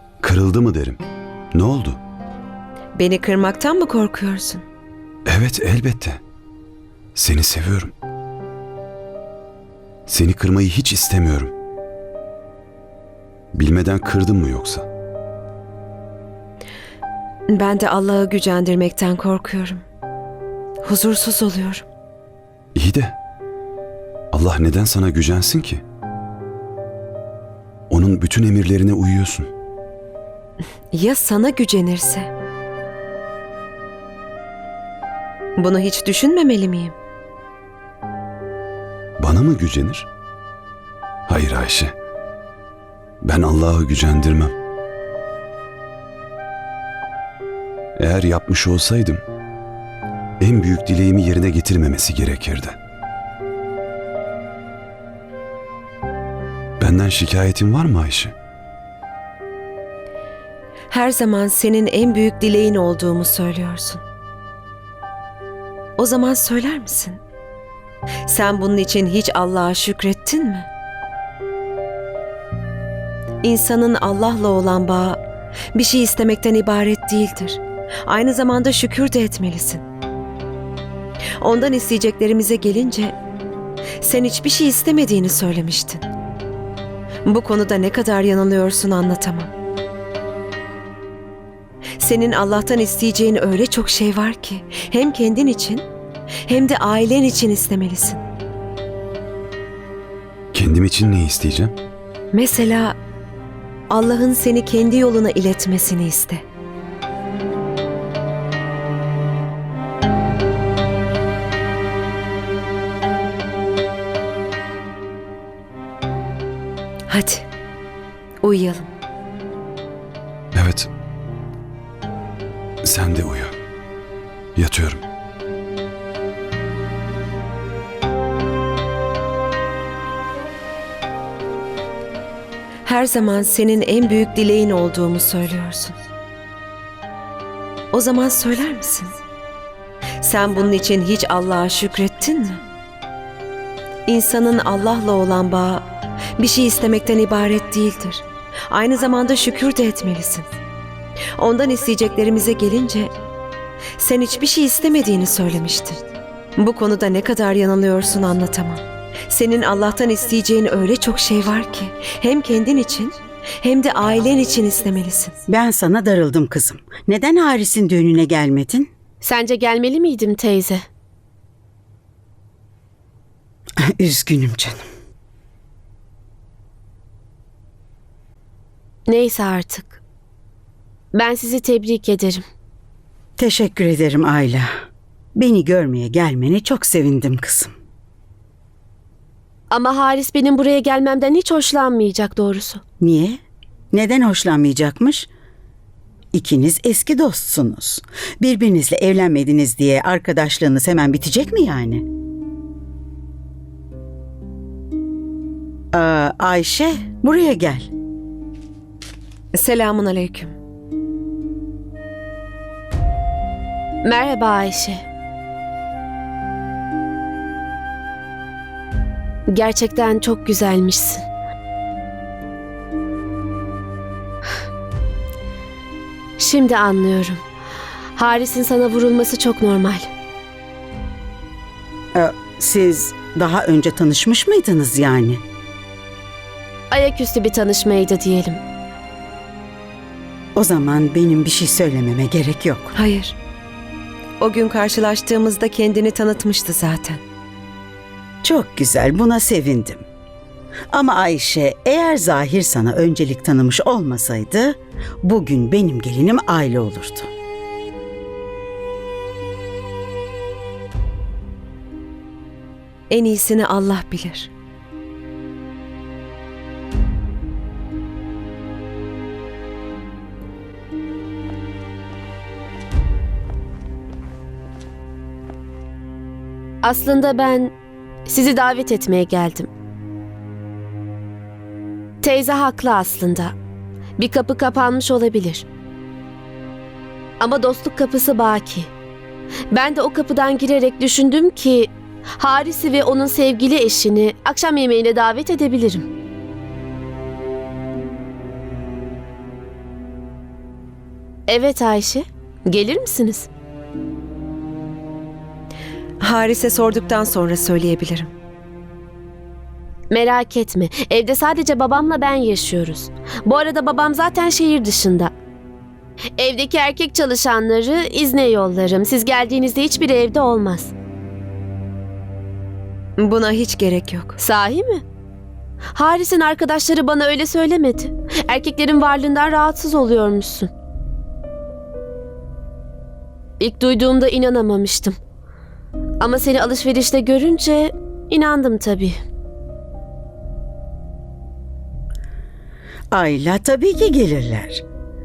Kırıldı mı derim. Ne oldu? Beni kırmaktan mı korkuyorsun? Evet elbette. Seni seviyorum. Seni kırmayı hiç istemiyorum. Bilmeden kırdım mı yoksa? Ben de Allah'ı gücendirmekten korkuyorum. Huzursuz oluyorum. İyi de Allah neden sana gücensin ki? Onun bütün emirlerine uyuyorsun. Ya sana gücenirse? Bunu hiç düşünmemeli miyim? Bana mı gücenir? Hayır Ayşe. Ben Allah'ı gücendirmem. Eğer yapmış olsaydım en büyük dileğimi yerine getirmemesi gerekirdi. Benden şikayetin var mı Ayşe? Her zaman senin en büyük dileğin olduğumu söylüyorsun. O zaman söyler misin? Sen bunun için hiç Allah'a şükrettin mi? İnsanın Allah'la olan bağı bir şey istemekten ibaret değildir. Aynı zamanda şükür de etmelisin. Ondan isteyeceklerimize gelince sen hiçbir şey istemediğini söylemiştin. Bu konuda ne kadar yanılıyorsun anlatamam. Senin Allah'tan isteyeceğin öyle çok şey var ki hem kendin için hem de ailen için istemelisin. Kendim için ne isteyeceğim? Mesela Allah'ın seni kendi yoluna iletmesini iste. Hadi uyuyalım. Evet. Sen de uyu. Yatıyorum. Her zaman senin en büyük dileğin olduğumu söylüyorsun. O zaman söyler misin? Sen bunun için hiç Allah'a şükrettin mi? İnsanın Allah'la olan bağı bir şey istemekten ibaret değildir. Aynı zamanda şükür de etmelisin. Ondan isteyeceklerimize gelince sen hiçbir şey istemediğini söylemiştin. Bu konuda ne kadar yanılıyorsun anlatamam. Senin Allah'tan isteyeceğin öyle çok şey var ki hem kendin için hem de ailen için istemelisin. Ben sana darıldım kızım. Neden Haris'in düğününe gelmedin? Sence gelmeli miydim teyze? Üzgünüm canım. Neyse artık. Ben sizi tebrik ederim. Teşekkür ederim Ayla. Beni görmeye gelmene çok sevindim kızım. Ama Haris benim buraya gelmemden hiç hoşlanmayacak doğrusu. Niye? Neden hoşlanmayacakmış? İkiniz eski dostsunuz. Birbirinizle evlenmediniz diye arkadaşlığınız hemen bitecek mi yani? Aa, Ayşe, buraya gel. Selamun aleyküm. Merhaba Ayşe. Gerçekten çok güzelmişsin. Şimdi anlıyorum. Haris'in sana vurulması çok normal. Ee, siz daha önce tanışmış mıydınız yani? Ayaküstü bir tanışmaydı diyelim. O zaman benim bir şey söylememe gerek yok. Hayır. O gün karşılaştığımızda kendini tanıtmıştı zaten. Çok güzel, buna sevindim. Ama Ayşe, eğer Zahir sana öncelik tanımış olmasaydı, bugün benim gelinim aile olurdu. En iyisini Allah bilir. Aslında ben sizi davet etmeye geldim. Teyze haklı aslında. Bir kapı kapanmış olabilir. Ama dostluk kapısı baki. Ben de o kapıdan girerek düşündüm ki Haris'i ve onun sevgili eşini akşam yemeğine davet edebilirim. Evet Ayşe, gelir misiniz?'' Haris'e sorduktan sonra söyleyebilirim. Merak etme. Evde sadece babamla ben yaşıyoruz. Bu arada babam zaten şehir dışında. Evdeki erkek çalışanları izne yollarım. Siz geldiğinizde hiçbir evde olmaz. Buna hiç gerek yok. Sahi mi? Haris'in arkadaşları bana öyle söylemedi. Erkeklerin varlığından rahatsız oluyormuşsun. İlk duyduğumda inanamamıştım. Ama seni alışverişte görünce inandım tabii. Ayla tabii ki gelirler.